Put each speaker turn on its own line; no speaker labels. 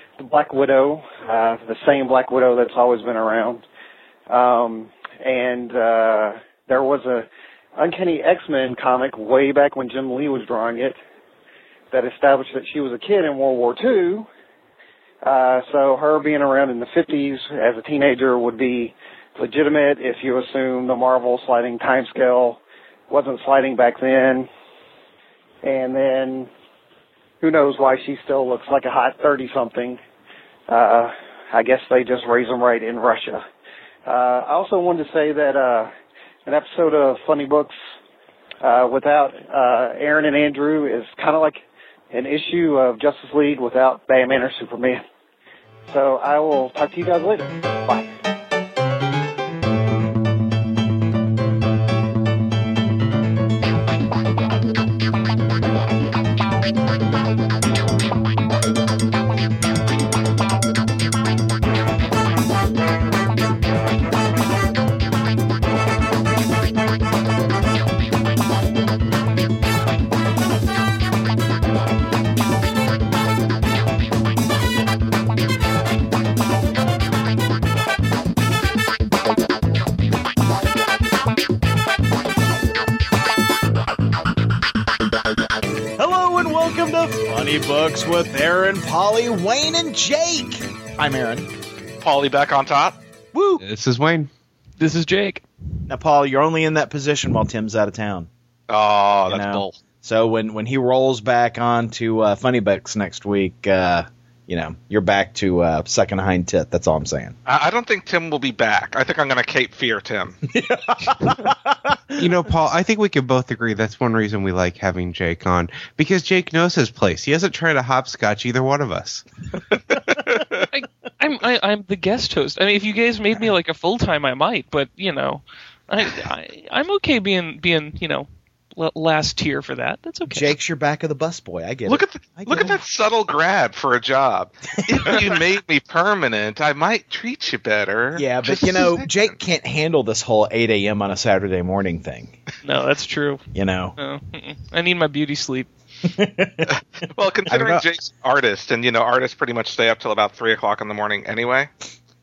the Black Widow, uh, the same Black Widow that's always been around. Um, and uh, there was a Uncanny X-Men comic way back when Jim Lee was drawing it that established that she was a kid in World War II. Uh, so her being around in the 50s as a teenager would be legitimate if you assume the Marvel sliding time scale wasn't sliding back then. And then who knows why she still looks like a hot 30 something. Uh, I guess they just raise them right in Russia. Uh, I also wanted to say that, uh, an episode of Funny Books, uh, without, uh, Aaron and Andrew is kind of like an issue of Justice League without Batman or Superman. So I will talk to you guys later. Bye.
I'm Aaron.
Paulie back on top.
Woo!
This is Wayne.
This is Jake.
Now, Paul, you're only in that position while Tim's out of town.
Oh,
You
that's
know.
bull.
So when when he rolls back on to uh, Funny Books next week, uh, you know, you're back to uh, second hind tit. That's all I'm saying.
I, I don't think Tim will be back. I think I'm going to Cape Fear Tim.
You know, Paul, I think we can both agree that's one reason we like having Jake on because Jake knows his place. He hasn't tried to hopscotch either one of us.
I, I'm I, I'm the guest host. I mean, if you guys made me like a full time, I might. But you know, I, I I'm okay being being you know last tier for that. That's okay.
Jake's your back of the bus boy. I get
Look
it.
at the, look
get
at that subtle grab for a job. If you made me permanent, I might treat you better.
Yeah, but you know,
second.
Jake can't handle this whole 8 a.m. on a Saturday morning thing.
No, that's true.
You know,
No. I need my beauty sleep.
Well, considering
know.
Jake's artist, and you know, artists pretty much stay up till about three o'clock in the morning anyway.